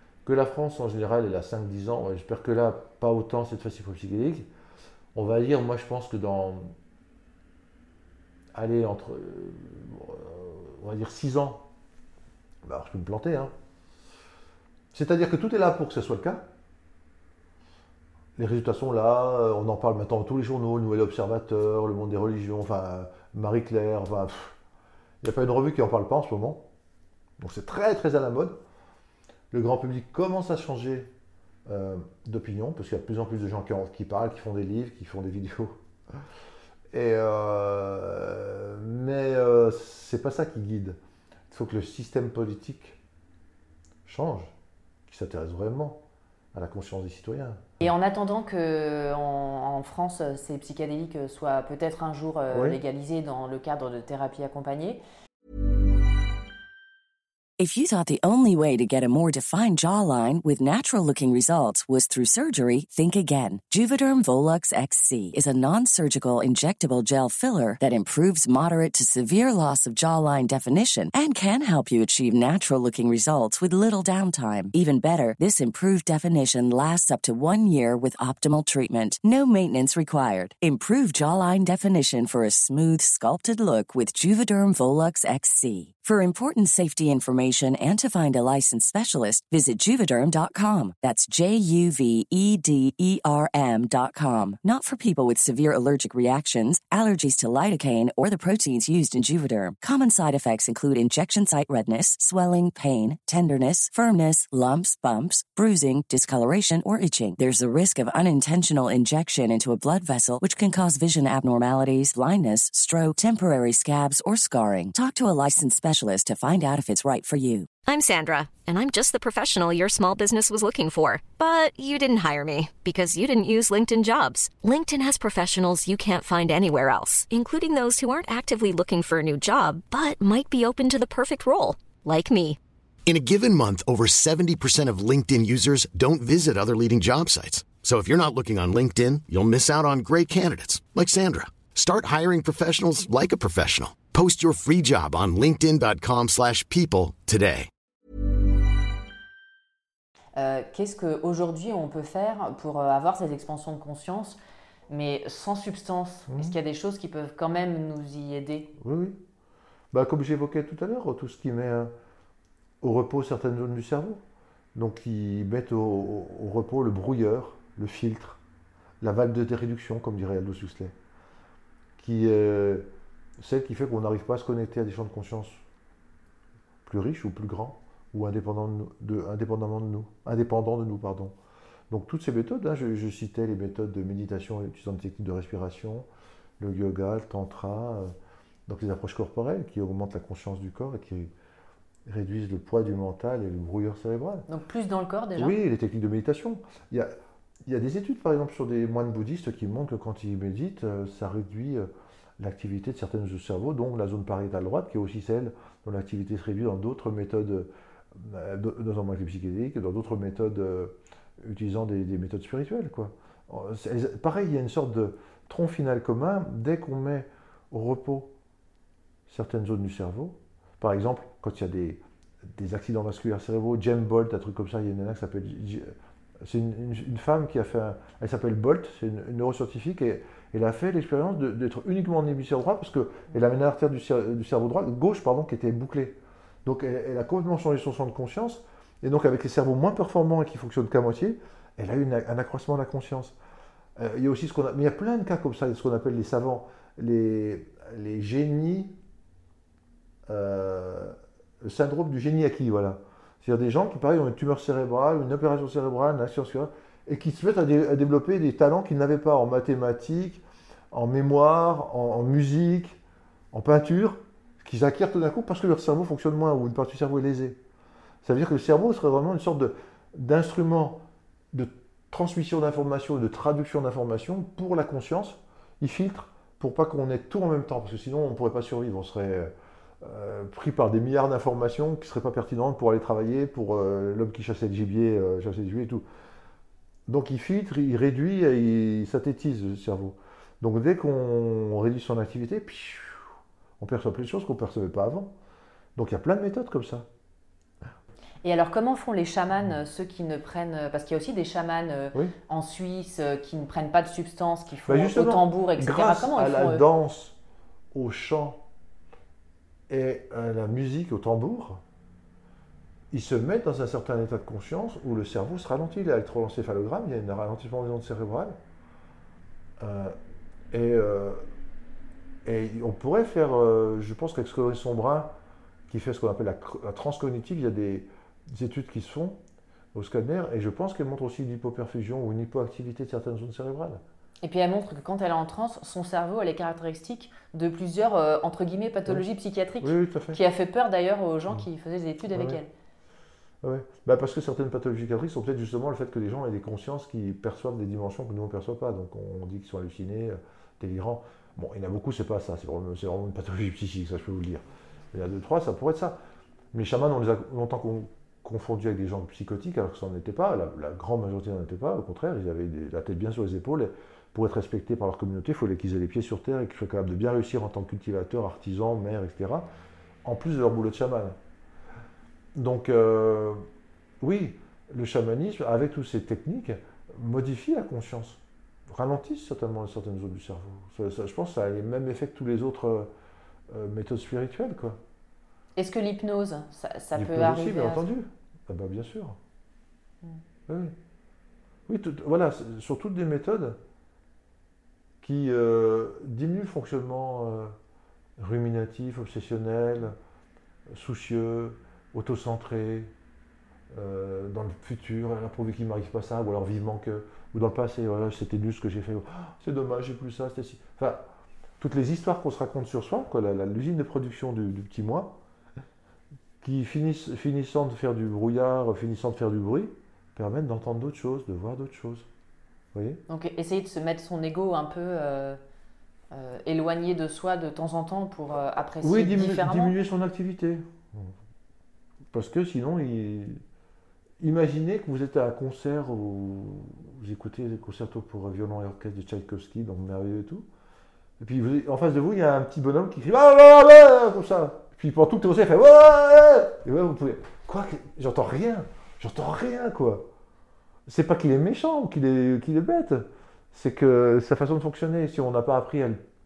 Que la France, en général, elle a 5-10 ans. J'espère que là, pas autant cette fois-ci pour psychédélique. On va dire, moi je pense que dans aller entre, euh, on va dire, 6 ans, bah, alors je peux me planter. Hein. C'est-à-dire que tout est là pour que ce soit le cas. Les résultats sont là, euh, on en parle maintenant dans tous les journaux, le Nouvel Observateur, Le Monde des Religions, enfin Marie-Claire, enfin, il n'y a pas une revue qui n'en parle pas en ce moment. Donc c'est très très à la mode. Le grand public commence à changer euh, d'opinion, parce qu'il y a de plus en plus de gens qui, qui, parlent, qui font des livres, qui font des vidéos. Et, euh, mais euh, c'est pas ça qui guide. Il faut que le système politique change, qu'il s'intéresse vraiment à la conscience des citoyens. Et en attendant que en, France ces psychédéliques soient peut-être un jour légalisés dans le cadre de thérapie accompagnée, If you thought the only way to get a more defined jawline with natural looking results was through surgery, think again. Juvederm Volux XC is a non surgical injectable gel filler that improves moderate to severe loss of jawline definition and can help you achieve natural looking results with little downtime. Even better, this improved definition lasts up to one year with optimal treatment. No maintenance required. Improve jawline definition for a smooth, sculpted look with Juvederm Volux XC. For important safety information and to find a licensed specialist, visit juvederm.com. That's J U V E D E R M.com. Not for people with severe allergic reactions, allergies to lidocaine, or the proteins used in Juvederm. Common side effects include injection site redness, swelling, pain, tenderness, firmness, lumps, bumps, bruising, discoloration, or itching. There's a risk of unintentional injection into a blood vessel, which can cause vision abnormalities, blindness, stroke, temporary scabs, or scarring. Talk to a licensed specialist to find out if it's right for you. I'm Sandra, and I'm just the professional your small business was looking for. But you didn't hire me because you didn't use LinkedIn jobs. LinkedIn has professionals you can't find anywhere else, including those who aren't actively looking for a new job but might be open to the perfect role, like me. In a given month, over 70% of LinkedIn users don't visit other leading job sites. So if you're not looking on LinkedIn, you'll miss out on great candidates like Sandra. Start hiring professionals like a professional. Post your free job on linkedin.com/people today. Euh, Qu'est-ce qu'aujourd'hui on peut faire pour euh, avoir cette expansion de conscience, mais sans substance? Mmh. Est-ce qu'il y a des choses qui peuvent quand même nous y aider? Oui, oui. Bah, comme j'évoquais tout à l'heure, tout ce qui met euh, au repos certaines zones du cerveau. Donc, qui mettent au, au, repos le brouilleur, le filtre, la valve de réduction, comme dirait Aldous Huxley, qui euh, celle qui fait qu'on n'arrive pas à se connecter à des champs de conscience plus riches ou plus grands ou indépendants de, indépendamment de nous, indépendants de nous, pardon. Donc toutes ces méthodes, hein, je, citais les méthodes de méditation utilisant des techniques de respiration, le yoga, le tantra, euh, donc les approches corporelles qui augmentent la conscience du corps et qui réduisent le poids du mental et le brouilleur cérébral. Donc plus dans le corps déjà? Oui, les techniques de méditation. Il y a, il y a des études par exemple sur des moines bouddhistes qui montrent que quand ils méditent, euh, ça réduit... Euh, l'activité de certaines zones du cerveau, donc la zone pariétale droite, qui est aussi celle dont l'activité se réduit dans d'autres méthodes, euh, notamment avec les psychédéliques, dans d'autres méthodes euh, utilisant des, méthodes spirituelles. Quoi. Pareil, il y a une sorte de tronc final commun dès qu'on met au repos certaines zones du cerveau. Par exemple, quand il y a des, accidents vasculaires cérébraux, Jem Bolt, un truc comme ça, il y a une qui s'appelle. C'est une, femme qui a fait. elle s'appelle Bolt, c'est une, neuroscientifique, et elle a fait l'expérience d'être uniquement en hémisphère droit parce qu'elle avait une artère du, cerveau droit, gauche pardon, qui était bouclée. Donc elle, a complètement changé son champ de conscience. Et donc avec les cerveaux moins performants et qui fonctionnent qu'à moitié, elle a eu un accroissement de la conscience. Euh, il y a aussi ce qu'on a, mais il y a plein de cas comme ça, ce qu'on appelle les savants, les, les génies, euh, le syndrome du génie acquis, voilà. C'est-à-dire des gens qui, pareil, ont une tumeur cérébrale, une opération cérébrale, une action cérébrale, et qui se mettent à, développer des talents qu'ils n'avaient pas en mathématiques, en mémoire, en, musique, en peinture, qu'ils acquièrent tout d'un coup parce que leur cerveau fonctionne moins ou une partie du cerveau est lésée. Ça veut dire que le cerveau serait vraiment une sorte d'instrument de, transmission d'informations et de traduction d'informations pour la conscience. Il filtre pour pas qu'on ait tout en même temps, parce que sinon on ne pourrait pas survivre, on serait euh, pris par des milliards d'informations qui ne seraient pas pertinentes pour aller travailler, pour euh, l'homme qui chassait le gibier, euh, chassait le gibier et tout. Donc il filtre, il réduit, et il synthétise le cerveau. Donc dès qu'on réduit son activité, on perçoit plus de choses qu'on ne percevait pas avant. Donc il y a plein de méthodes comme ça. Et alors comment font les chamans, ceux qui ne prennent... Parce qu'il y a aussi des chamans en Suisse qui ne prennent pas de substances, qui font bah, au tambour, etc. Grâce à la danse, au chant et à la musique, au tambour, ils se mettent dans un certain état de conscience où le cerveau se ralentit. L'électroencéphalogramme, il y a un ralentissement des ondes cérébrales. Euh, et, euh, et, on pourrait faire, euh, je pense qu'avec Sombrin, qui fait ce qu'on appelle la, transcognitive, il y a des, études qui se font. au scanner, et je pense qu'elle montre aussi une hypoperfusion ou une hypoactivité de certaines zones cérébrales. Et puis elle montre que quand elle est en transe, son cerveau a les caractéristiques de plusieurs, euh, entre guillemets, pathologies psychiatriques, Oui, oui, tout à fait. qui a fait peur d'ailleurs aux gens qui faisaient des études avec elle. Ouais. Bah parce que certaines pathologies psychiatriques sont peut-être justement le fait que les gens aient des consciences qui perçoivent des dimensions que nous on ne perçoit pas. Donc on dit qu'ils sont hallucinés, euh, délirants. Bon, il y en a beaucoup, c'est pas ça, c'est vraiment, une pathologie psychique, ça je peux vous le dire. Il y en a deux, trois, ça pourrait être ça. Mais les chamans, on les a longtemps con- confondus avec des gens psychotiques, alors que ça n'en était pas. La, la grande majorité n'en était pas. Au contraire, ils avaient des- la tête bien sur les épaules. Pour être respectés par leur communauté, il fallait qu'ils aient les pieds sur terre et qu'ils soient capables de bien réussir en tant que cultivateurs, artisans, maires, etc. En plus de leur boulot de chaman. Donc, euh, oui, le chamanisme, avec toutes ces techniques, modifie la conscience, ralentit certainement certaines zones du cerveau. Ça- ça- je pense que ça a les mêmes effets que toutes les autres euh, euh, méthodes spirituelles. Quoi. Est-ce que l'hypnose, ça, ça peut arriver aussi, bien à- entendu. Ah bah, bien sûr. Mm. Oui, oui. Oui, tout- voilà, sur toutes des méthodes qui euh, diminuent le fonctionnement euh, ruminatif, obsessionnel, soucieux, autocentré, euh, dans le futur, ah, pourvu qu'il ne m'arrive pas ça, ou alors vivement que, ou dans le passé, voilà, c'était nul ce que j'ai fait, ou, Ah, c'est dommage, j'ai plus ça, c'était si. Enfin, toutes les histoires qu'on se raconte sur soi, quoi, l'usine de production du, petit moi, qui finissant de faire du brouillard, finissant de faire du bruit, permettent d'entendre d'autres choses, de voir d'autres choses. Vous voyez Donc essayer de se mettre son ego un peu euh, euh, éloigné de soi de temps en temps pour euh, apprécier Oui, diminu- différemment. diminuer son activité. Parce que sinon, il... imaginez que vous êtes à un concert où vous écoutez le concerto pour violon et orchestre de Tchaïkovski, donc merveilleux et tout. Et puis vous- en face de vous, il y a un petit bonhomme qui crie Ah, ah, ah comme ça. Puis pendant tout le concert, il fait Et ouais, vous pouvez. Quoi J'entends rien. J'entends rien, quoi. C'est pas qu'il est méchant ou qu'il est, qu'il est bête. C'est que sa façon de fonctionner, si on n'a pas appris à le,